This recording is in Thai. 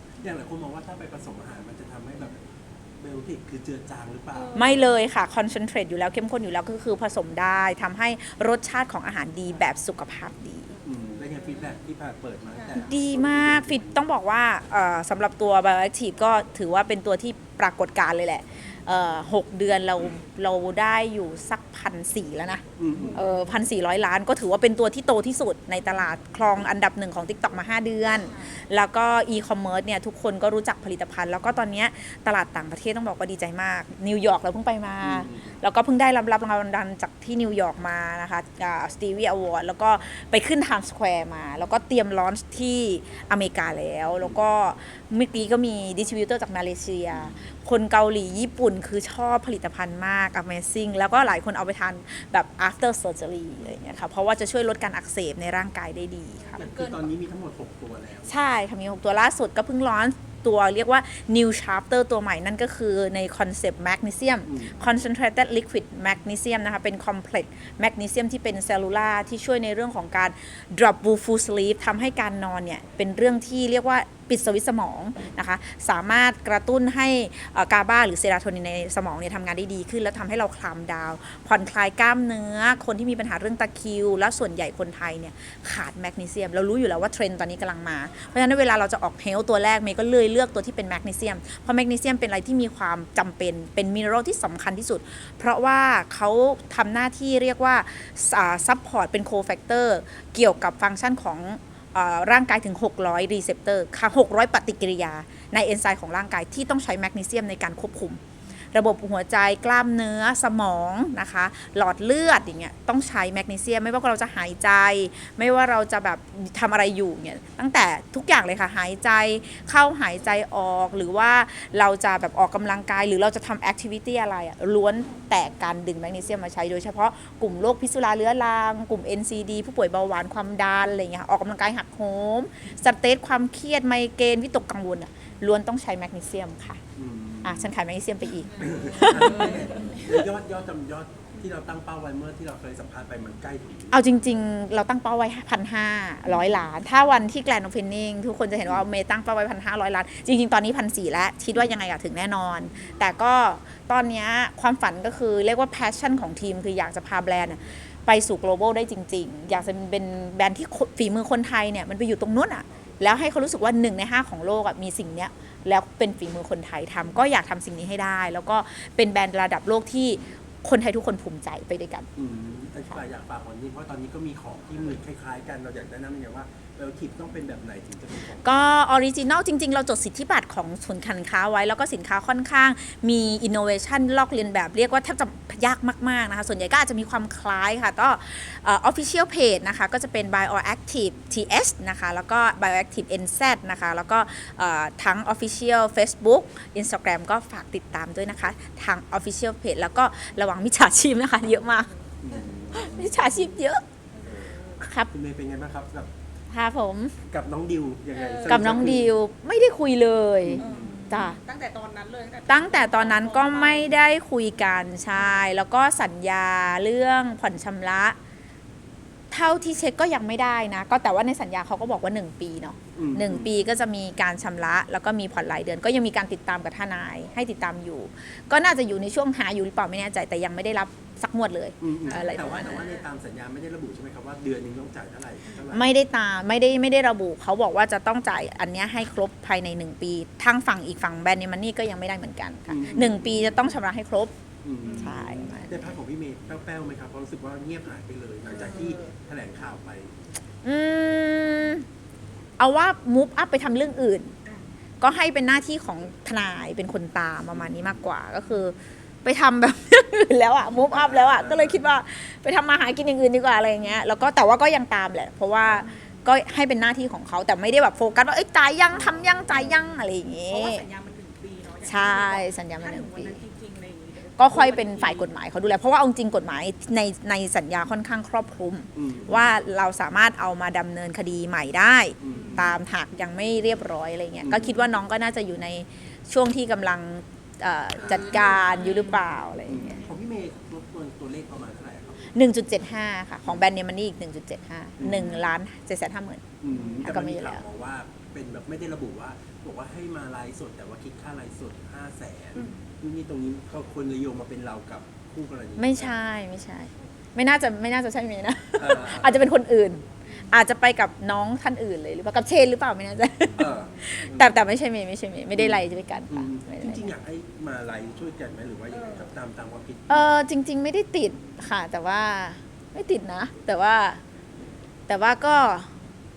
อย่างหลายคนมองว่าถ้าไปผสมอาหารมันจะทำให้แบบเบลติกคือเจือจางหรือเปล่า ไม่เลยค่ะคอนเซนเทรตอยู่แล้วเข้มข้นอยู่แล้วก็คือผสมได้ทำให้รสชาติของอาหารดีแบบสุขภาพดี อืมแล้วไงฟีดแบ็กที่ผ่านเปิดมาตั้งแต่ดีมากฟิตต้องบอกว่าเอ่อสำหรับตัว Bioactive ก็ถือว่าเป็นตัวที่ ปรากฏการณ์เลยแหละเอ่อหกเดือนเราเราได้อยู่สักพันสี่แล้วนะอืมอืมเออพันสี่ร้อยล้านก็ถือว่าเป็นตัวที่โตที่สุดในตลาดครองอันดับหนึ่งของ TikTok มา 5 เดือน แล้วก็อีคอมเมิร์ซเนี่ยทุกคนก็รู้จักผลิตภัณฑ์ แล้วก็ตอนเนี้ยตลาดต่างประเทศต้องบอกว่าดีใจมาก นิวยอร์กเราเพิ่งไปมา แล้วก็เพิ่งได้รับรับรางวัลจากที่นิวยอร์กมานะคะสตีวีอวอร์ดแล้วก็ไปขึ้นไทม์สแควร์มา แล้วก็เตรียมลอนช์ที่อเมริกาแล้ว แล้วก็เมื่อกี้ก็มีดิสติบิวเตอร์จากมาเลเซียคนเกาหลีญี่ปุ่นคือชอบผลิตภัณฑ์มาก Amazing แล้วก็หลายคนเอาไปทานแบบ after surgery อะไรอย่างเงี้ยค่ะ เพราะว่าจะช่วยลดการอักเสบในร่างกายได้ดีค่ะแต่คือตอนนี้มีทั้งหมด 6 ตัวแล้ว ใช่ค่ะมี 6 ตัวล่าสุดก็เพิ่งร้อนตัวเรียกว่า new chapter ตัวใหม่นั่นก็คือในคอนเซปต์ magnesium อืม concentrated liquid magnesium นะคะ เป็น complex magnesium ที่เป็นเซลลูลาที่ช่วยในเรื่องของการ drop full sleep ทำให้การนอนเนี่ย เป็นเรื่องที่เรียกว่า ปิดสวิตสมองนะคะ สามารถกระตุ้นให้กาบาหรือเซโรโทนินในสมองเนี่ยทำงานได้ดีขึ้น แล้วทำให้เราคลามดาว ผ่อนคลายกล้ามเนื้อ คนที่มีปัญหาเรื่องตะคิว และส่วนใหญ่คนไทยเนี่ยขาดแมกนีเซียม เรารู้อยู่แล้วว่าเทรนด์ตอนนี้กำลังมา เพราะฉะนั้นเวลาเราจะออกเฮลตัวแรกเมย์ก็เลยเลือกตัวที่เป็นแมกนีเซียม เพราะแมกนีเซียมเป็นอะไรที่มีความจำเป็น เป็นมินเนอรัลที่สำคัญที่สุด เพราะว่าเขาทำหน้าที่เรียกว่าซัพพอร์ตเป็นโคแฟกเตอร์เกี่ยวกับฟังก์ชันของ ร่างกายถึง 600รีเซพเตอร์ค่ะ600 ปฏิกิริยาในเอนไซม์ของร่างกายที่ต้องใช้แมกนีเซียมในการควบคุม ระบบหัวใจกล้ามเนื้อสมองนะคะ หลอดเลือดอย่างเงี้ยต้องใช้แมกนีเซียมไม่ว่าเราจะหายใจ ไม่ว่าเราจะแบบทำอะไรอยู่เนี่ยตั้งแต่ทุกอย่างเลยค่ะหายใจเข้าหายใจออกหรือว่าเราจะแบบออกกำลังกายหรือเราจะทำแอคทิวิตี้อะไรอะล้วนแต่การดึงแมกนีเซียมมาใช้โดยเฉพาะกลุ่มโรคพิษสุราเรื้อรัง กลุ่ม NCD ผู้ป่วยเบาหวานความดันอะไรเงี้ยออกกำลังกายหักโหมสเตทความเครียดไมเกรนวิตกกังวลอะล้วนต้องใช้แมกนีเซียมค่ะ อืมอะฉันขายแมกนีเซียมไปอีกแล้วยอดยอดจำยอดที่เราตั้งเป้าไว้เมื่อที่เราเคยสัมภาษณ์ไปมันใกล้ถึงเอาจริง ๆ เราตั้งเป้าไว้พันห้าร้อยล้าน ถ้าวันที่แกลนด์โอเพนนิ่งทุกคนจะเห็นว่าเมย์ตั้งเป้าไว้พันห้าร้อยล้าน จริง ๆ ตอนนี้พันสี่แล้วคิดว่ายังไงอะถึงแน่นอน แต่ก็ตอนเนี้ยความฝันก็คือเรียกว่า passion ของทีม คืออยากจะพาแบรนด์อะไปสู่ global ได้จริง ๆ อยากจะเป็นแบรนด์ที่คนฝีมือคนไทยเนี่ยมันไปอยู่ตรงนู้นอะแล้วให้เขารู้สึกว่าหนึ่งในห้าของโลกอะมีสิ่งเนี้ย แล้วเป็นฝีมือคนไทยทำก็อยากทำสิ่งนี้ให้ได้ แล้วก็เป็นแบรนด์ระดับโลกที่คนไทยทุกคนภูมิใจไปด้วยกันอืมแต่ขอยากฝากวันนี้เพราะตอนนี้ก็มีของที่มือคล้าย ๆ กันเราอยากแนะนำอย่างว่า เบลทิปต้องเป็นแบบไหนถึงจะเป็นของก็ออริจินอลจริง ๆ เราจดสิทธิบัตรของศูนย์การค้าไว้ แล้วก็สินค้าค่อนข้างมีอินโนเวชันลอกเลียนแบบเรียกว่าแทบจะยากมาก ๆ นะคะ ส่วนใหญ่ก็อาจจะมีความคล้ายค่ะก็เออฟฟิเชียลเพจนะคะ ก็จะเป็น bioactive ts นะคะ แล้วก็ bioactive nz นะคะ แล้วก็เอ่อทั้ง official facebook instagram ก็ฝากติดตามด้วยนะคะ ทาง official page แล้วก็ระวังมิจฉาชีพนะคะ เยอะมาก อืมมิจฉาชีพเยอะครับ คุณเมย์เป็นไงบ้างครับกับ ค่ะผมกับน้องดิวยังไงกับน้องดิวไม่ได้คุยเลยจ้ะตั้งแต่ตอนนั้นเลยตั้งแต่ตอนนั้นก็ไม่ได้คุยกันใช่แล้วก็สัญญาเรื่องผ่อนชำระเท่าที่เช็คก็ยังไม่ได้นะ ก็แต่ว่าในสัญญาเขาก็บอกว่า 1 ปีเนาะอืม หนึ่งปีก็จะมีการชำระ แล้วก็มีผ่อนรายเดือน ก็ยังมีการติดตามกับทนาย ให้ติดตามอยู่ ก็น่าจะอยู่ในช่วงหาอยู่หรือเปล่าไม่แน่ใจแต่ยังไม่ได้รับสักงวดเลย อืมอืมอะไรแต่ว่าประมาณนั้น แต่ว่าในตามสัญญาไม่ได้ระบุใช่ไหมครับว่าเดือนหนึงต้องจ่ายเท่าไหร่เท่าไหร่ ไม่ได้ตามไม่ได้ไม่ได้ระบุเขาบอกว่าจะต้องจ่ายอันเนี้ยให้ครบภายใน 1 ปีทางฝั่งอีกฝั่งแบรนด์เนมันนี่ก็ยังไม่ได้เหมือนกันค่ะหนึ่งปีจะต้องชำระให้ครบ อืมใช่ประมาณในภาพของพี่เมย์แป้วๆไหมครับเพราะรู้สึกว่าเงียบหายไปเลย หลังจากที่แถลงข่าวไปอืมเอาว่า move up ไปทำเรื่องอื่น ก็ให้เป็นหน้าที่ของทนายเป็นคนตามประมาณนี้มากกว่าก็คือ ไปทำแบบ เรื่องอื่นแล้วอะ move up แล้วอะก็เลยคิดว่าไปทำมาหากินอย่างอื่นดีกว่าอะไรอย่างเงี้ยแล้วก็แต่ว่าก็ยังตามแหละ เพราะว่าก็ให้เป็นหน้าที่ของเขาแต่ไม่ได้แบบโฟกัสว่าเอ้ยจ่ายยังทำยังจ่ายยังอะไรอย่างเพเงี้ราะว่ายสัญญามันหนึ่งปีเนาะใช่ สัญญามันหนึ่งปีถ้าถึวันนั้นจริงๆอะไรอย่างงี้ดี๋ยว ก็ค่อยเป็นฝ่ายกฎหมายเขาดูแลเพราะว่าเอาจริงกฎหมายในในสัญญาค่อนข้างครอบคลุมอืมว่าเราสามารถเอามาดำเนินคดีใหม่ได้อืมตามหากยังไม่เรียบร้อยอะไรเงี้ยอืมก็คิดว่าน้องก็น่าจะอยู่ในช่วงที่กำลังเอ่อจัดการอยู่หรือเปล่าอะไรเงี้ยของพี่เมย์รบกวนตัวเลขประมาณเท่าไหร่ครับหนึ่งจุดเจ็ดห้าค่ะ ของแบรนด์เนมันนี่อีกหนึ่งจุดเจ็ดห้าหนึ่งล้านเจ็ดแสนห้าหมื่นอืมแต่ก็มันไม่มีเยอะแล้ข่าววมาว่าเป็นแบบไม่ได้ระบุว่าบอกว่าให้มาไลฟ์สดแต่ว่าคิดค่าไลฟ์สดห้าแสน นี่นี่ตรงนี้เขาคนเลยโยงมาเป็นเรากับคู่กรณี ไม่ใช่ไม่ใช่ ไม่น่าจะไม่น่าจะใช่เมย์นะ เออ อาจจะเป็นคนอื่น อาจจะไปกับน้องท่านอื่นเลยหรือเปล่ากับเชนหรือเปล่าไม่แน่ใจเออ แต่แต่ไม่ใช่เมย์ไม่ใช่เมย์ไม่ได้ไล่ด้วยกันอืค่ะมไม่ได้จไล่ ริงๆอยากให้มาไลฟ์ช่วยกันไหมหรือว่ายังไงครับตามตามความคิด เออจริง ๆ ไม่ได้ติดค่ะ แต่ว่าไม่ติดนะ แต่ว่า แต่ว่าก็